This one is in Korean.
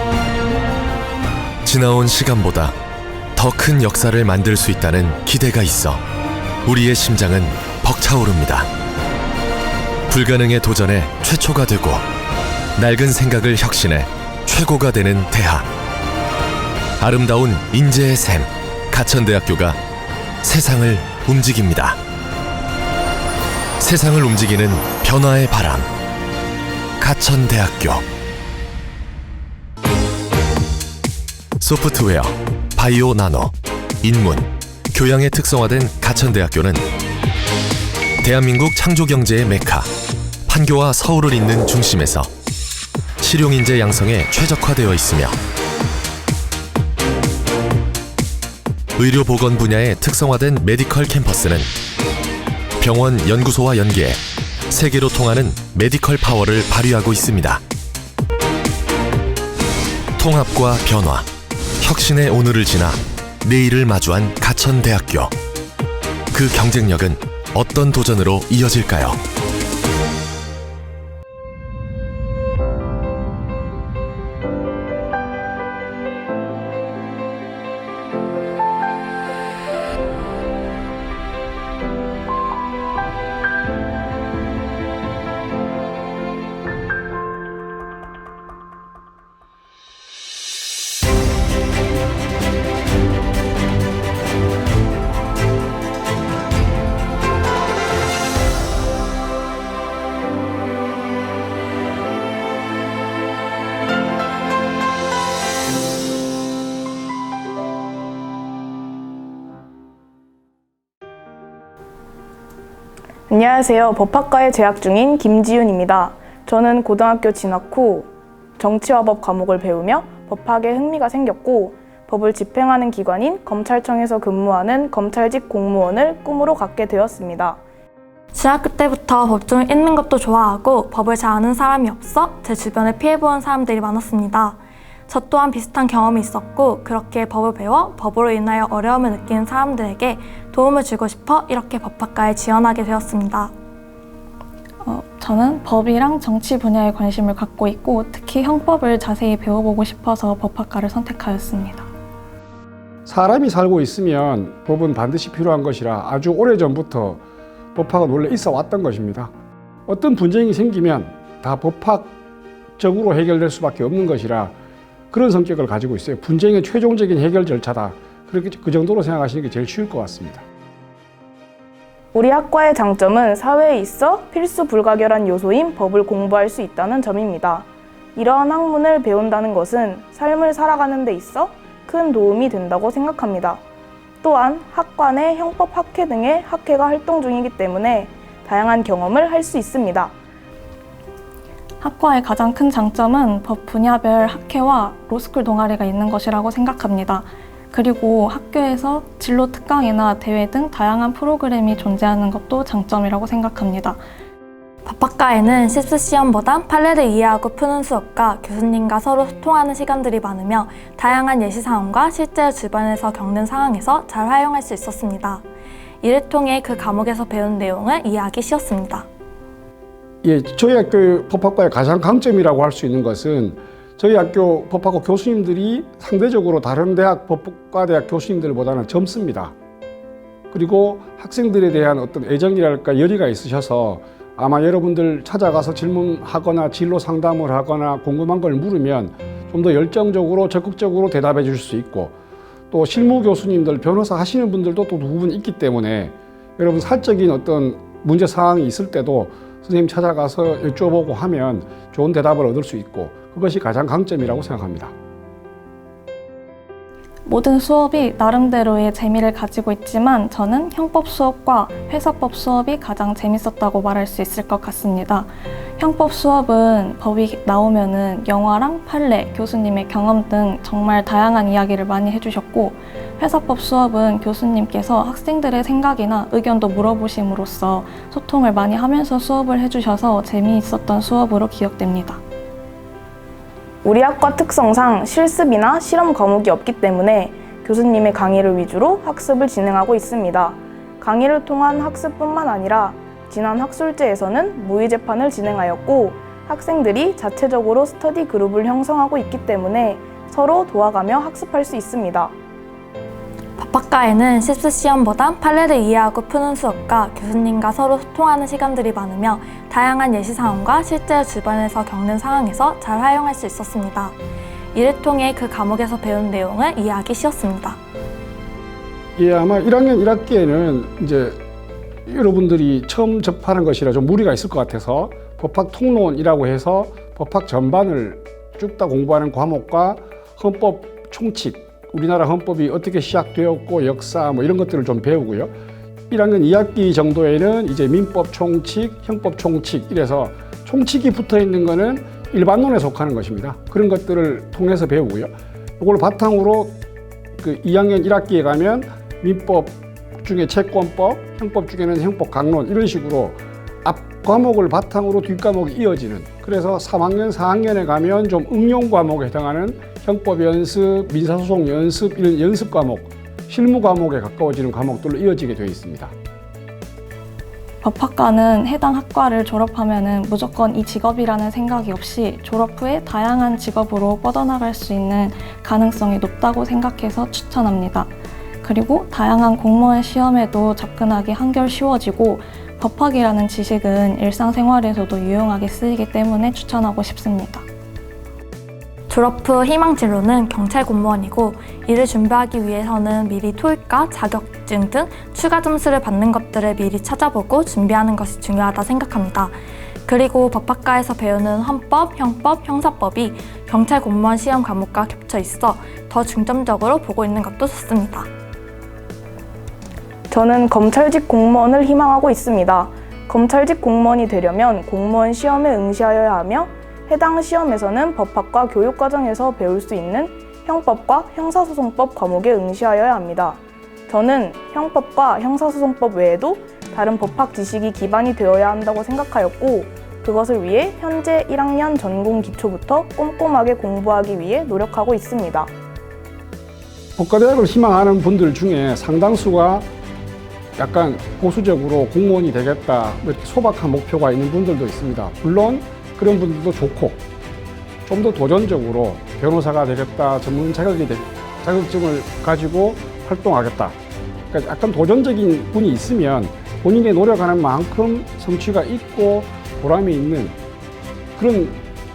지나온 시간보다 더 큰 역사를 만들 수 있다는 기대가 있어 우리의 심장은 벅차오릅니다. 불가능의 도전에 최초가 되고 낡은 생각을 혁신해 최고가 되는 대학. 아름다운 인재의 샘 가천대학교가 세상을 움직입니다. 세상을 움직이는 변화의 바람. 가천대학교. 소프트웨어, 바이오 나노, 인문, 교양에 특성화된 가천대학교는 대한민국 창조 경제의 메카, 판교와 서울을 잇는 중심에서 실용인재 양성에 최적화되어 있으며 의료보건 분야에 특성화된 메디컬 캠퍼스는 병원 연구소와 연계해 세계로 통하는 메디컬 파워를 발휘하고 있습니다. 통합과 변화, 혁신의 오늘을 지나 내일을 마주한 가천대학교. 그 경쟁력은 어떤 도전으로 이어질까요? 안녕하세요. 법학과에 재학 중인 김지윤입니다. 저는 고등학교 진학 후 정치와 법 과목을 배우며 법학에 흥미가 생겼고 법을 집행하는 기관인 검찰청에서 근무하는 검찰직 공무원을 꿈으로 갖게 되었습니다. 중학교 때부터 법조를 읽는 것도 좋아하고 법을 잘 아는 사람이 없어 제 주변에 피해본 사람들이 많았습니다. 저 또한 비슷한 경험이 있었고 그렇게 법을 배워 법으로 인하여 어려움을 느끼는 사람들에게 도움을 주고 싶어 이렇게 법학과에 지원하게 되었습니다. 어, 저는 법이랑 정치 분야에 관심을 갖고 있고 특히 형법을 자세히 배워보고 싶어서 법학과를 선택하였습니다. 사람이 살고 있으면 법은 반드시 필요한 것이라 아주 오래 전부터 법학은 원래 있어 왔던 것입니다. 어떤 분쟁이 생기면 다 법학적으로 해결될 수밖에 없는 것이라 그런 성격을 가지고 있어요. 분쟁의 최종적인 해결 절차다. 그렇게 그 정도로 생각하시는 게 제일 쉬울 것 같습니다. 우리 학과의 장점은 사회에 있어 필수 불가결한 요소인 법을 공부할 수 있다는 점입니다. 이러한 학문을 배운다는 것은 삶을 살아가는 데 있어 큰 도움이 된다고 생각합니다. 또한 학과 내 형법 학회 등의 학회가 활동 중이기 때문에 다양한 경험을 할 수 있습니다. 학과의 가장 큰 장점은 법 분야별 학회와 로스쿨 동아리가 있는 것이라고 생각합니다. 그리고 학교에서 진로 특강이나 대회 등 다양한 프로그램이 존재하는 것도 장점이라고 생각합니다. 법학과에는 실습 시험보단 판례를 이해하고 푸는 수업과 교수님과 서로 소통하는 시간들이 많으며 다양한 예시 상황과 실제 주변에서 겪는 상황에서 잘 활용할 수 있었습니다. 이를 통해 그 과목에서 배운 내용을 이해하기 쉬웠습니다. 예, 저희 학교 법학과의 가장 강점이라고 할 수 있는 것은 저희 학교 법학과 교수님들이 상대적으로 다른 대학 법과 대학 교수님들보다는 젊습니다. 그리고 학생들에 대한 어떤 애정이랄까 열의가 있으셔서 아마 여러분들 찾아가서 질문하거나 진로 상담을 하거나 궁금한 걸 물으면 좀 더 열정적으로 적극적으로 대답해 줄수 있고 또 실무 교수님들 변호사 하시는 분들도 또두분 있기 때문에 여러분 사적인 어떤 문제 사항이 있을 때도 선생님 찾아가서 여쭤보고 하면 좋은 대답을 얻을 수 있고 그것이 가장 강점이라고 생각합니다. 모든 수업이 나름대로의 재미를 가지고 있지만 저는 형법 수업과 회사법 수업이 가장 재밌었다고 말할 수 있을 것 같습니다. 형법 수업은 법이 나오면은 영화랑 판례, 교수님의 경험 등 정말 다양한 이야기를 많이 해주셨고 회사법 수업은 교수님께서 학생들의 생각이나 의견도 물어보심으로써 소통을 많이 하면서 수업을 해주셔서 재미있었던 수업으로 기억됩니다. 우리 학과 특성상 실습이나 실험 과목이 없기 때문에 교수님의 강의를 위주로 학습을 진행하고 있습니다. 강의를 통한 학습뿐만 아니라 지난 학술제에서는 모의 재판을 진행하였고 학생들이 자체적으로 스터디 그룹을 형성하고 있기 때문에 서로 도와가며 학습할 수 있습니다. 법학과에는 실습 시험보다 판례를 이해하고 푸는 수업과 교수님과 서로 소통하는 시간들이 많으며 다양한 예시 상황과 실제 주변에서 겪는 상황에서 잘 활용할 수 있었습니다. 이를 통해 그 과목에서 배운 내용을 이해하기 쉬웠습니다. 예, 아마 1학년 1학기에는 이제 여러분들이 처음 접하는 것이라 좀 무리가 있을 것 같아서 법학 통론이라고 해서 법학 전반을 쭉 다 공부하는 과목과 헌법 총칙, 우리나라 헌법이 어떻게 시작되었고 역사 뭐 이런 것들을 좀 배우고요. 1학년 2학기 정도에는 이제 민법 총칙, 형법 총칙 이래서 총칙이 붙어 있는 거는 일반론에 속하는 것입니다. 그런 것들을 통해서 배우고요. 이걸 바탕으로 그 2학년 1학기에 가면 민법 중에 채권법, 형법 중에는 형법 강론 이런 식으로 앞 과목을 바탕으로 뒷 과목이 이어지는 그래서 3학년, 4학년에 가면 좀 응용 과목에 해당하는 형법 연습, 민사소송 연습 이런 연습 과목, 실무 과목에 가까워지는 과목들로 이어지게 되어 있습니다. 법학과는 해당 학과를 졸업하면은 무조건 이 직업이라는 생각이 없이 졸업 후에 다양한 직업으로 뻗어나갈 수 있는 가능성이 높다고 생각해서 추천합니다. 그리고 다양한 공무원 시험에도 접근하기 한결 쉬워지고 법학이라는 지식은 일상생활에서도 유용하게 쓰이기 때문에 추천하고 싶습니다. 졸업 후 희망 진로는 경찰 공무원이고 이를 준비하기 위해서는 미리 토익과 자격증 등 추가 점수를 받는 것들을 미리 찾아보고 준비하는 것이 중요하다 생각합니다. 그리고 법학과에서 배우는 헌법, 형법, 형사법이 경찰 공무원 시험 과목과 겹쳐 있어 더 중점적으로 보고 있는 것도 좋습니다. 저는 검찰직 공무원을 희망하고 있습니다. 검찰직 공무원이 되려면 공무원 시험에 응시하여야 하며 해당 시험에서는 법학과 교육과정에서 배울 수 있는 형법과 형사소송법 과목에 응시하여야 합니다. 저는 형법과 형사소송법 외에도 다른 법학 지식이 기반이 되어야 한다고 생각하였고 그것을 위해 현재 1학년 전공 기초부터 꼼꼼하게 공부하기 위해 노력하고 있습니다. 법과대학을 희망하는 분들 중에 상당수가 약간 보수적으로 공무원이 되겠다 뭐 이렇게 소박한 목표가 있는 분들도 있습니다. 물론 그런 분들도 좋고 좀 더 도전적으로 변호사가 되겠다 전문 자격이 되, 자격증을 가지고 활동하겠다. 그러니까 약간 도전적인 분이 있으면 본인이 노력하는 만큼 성취가 있고 보람이 있는 그런